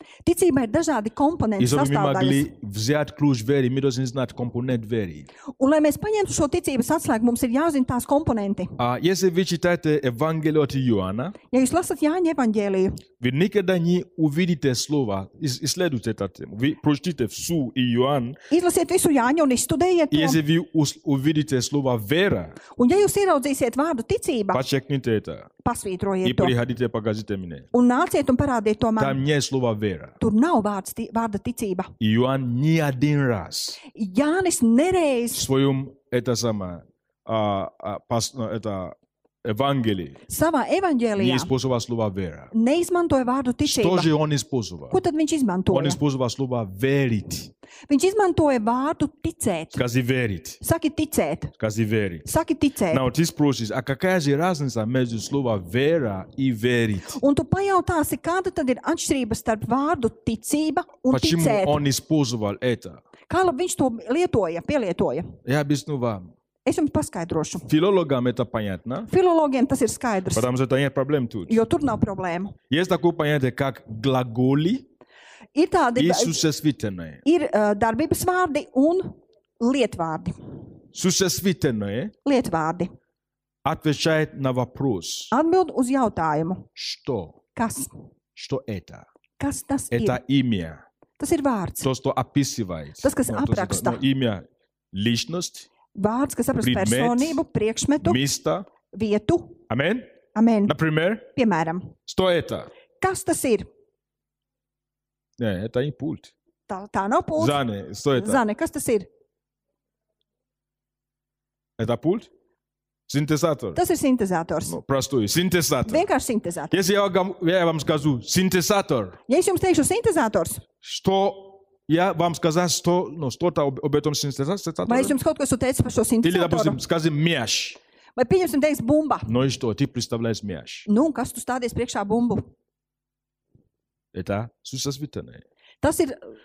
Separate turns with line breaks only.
Ticība ir dažādi komponenti,
И чтобы мы
sastāvdaļas.
могли взять ключ веры, мы должны знать компонент веры.
Un, lai mēs paņemtu šo ticības atslēgu, mums ir jāzina tās komponenti.
А если вы читаете Евангелие от Иоанна,
Ja jūs lasat Jāņa evaņģēliju,
Вы никогда не увидите слово, ис- исследуйте эту тему. Вы прочтите всю Иоанн,
izlasiet visu Jāņa un izstudējiet
и
to.
если вы ус- увидите слово «вера»,
Un, ja jūs ieraudzīsiet vārdu ticība,
подчеркните это и
pasvītrojiet to
приходите, покажите мне.
un nāciet un parādiet to man.
Там нет слова «вера».
Tur nav vārds, ti- vārda ticība.
Иоанн не один раз
Jānis
в
nereiz
своем это самое, а, а, пос- ну, это Евангелии
savā
не
evaņģēlijā
использовал слово «вера».
neizmantoja vārdu
Что
ticība.
же он использовал?
Ko tad viņš
Он
izmantoja?
использовал слово «верить».
Viņš izmantoja vārdu ticēt.
Скажи «верить».
Saki, ticēt,
Скажи «верить».
saki, ticēt.
Now this process, а какая же разница между словом вера и верить?
Un tu pajautāsi, kāda tad ir atšķirība starp vārdu ticība un
Почему
ticēt?
он использовал это?
Kā labi viņš to lietoja, pielietoja?
Я объясню вам.
Es jums paskaidrošu.
Филологам это понятно,
Filologiem tas ir skaidrs,
потому что это нет проблем тут.
jo tur nav problēmu.
Есть такое понятие, как глаголи
Ir tādi
и существительные.
ir, uh, darbības vārdi un lietvārdi.
Существительное
lietvārdi.
отвечает на вопрос,
Atbild uz jautājumu,
что?
kas,
Что это?
kas tas ir?
Это имя,
Tas ir vārds.
то, что описывает.
Tas, kas
Ну, то, что-
apraksta.
ну, Имя, личность,
Vārds, kas apraksta
Predmets.
personību, priekšmetu,
место.
vietu.
Аминь.
Amen.
Например,
Piemēram,
что это?
kas tas ir?
Нет, это не пульт.
Tā, tā nav pūles.
Зане, что это?
Zane, kas tas ir?
Это пульт? Синтезатор.
Tas ir sintēzators.
Ну, простой. Синтезатор.
Vienkārši sintēzators.
Если я вам, я вам скажу синтезатор,
Ja es jums teikšu sintēzators,
что я вам сказал, что, ну, что-то об, об этом
vai es
синтезаторе?
jums kaut ko esmu teicis par šo
Или,
sintēzatoru,
допустим, скажем мяч.
vai pieņemsim, teiks bumba.
Ну и что? Ты представляешь мяч.
Nu, un kas tu stādies priekšā bumbu?
Это существительное.
Tas ir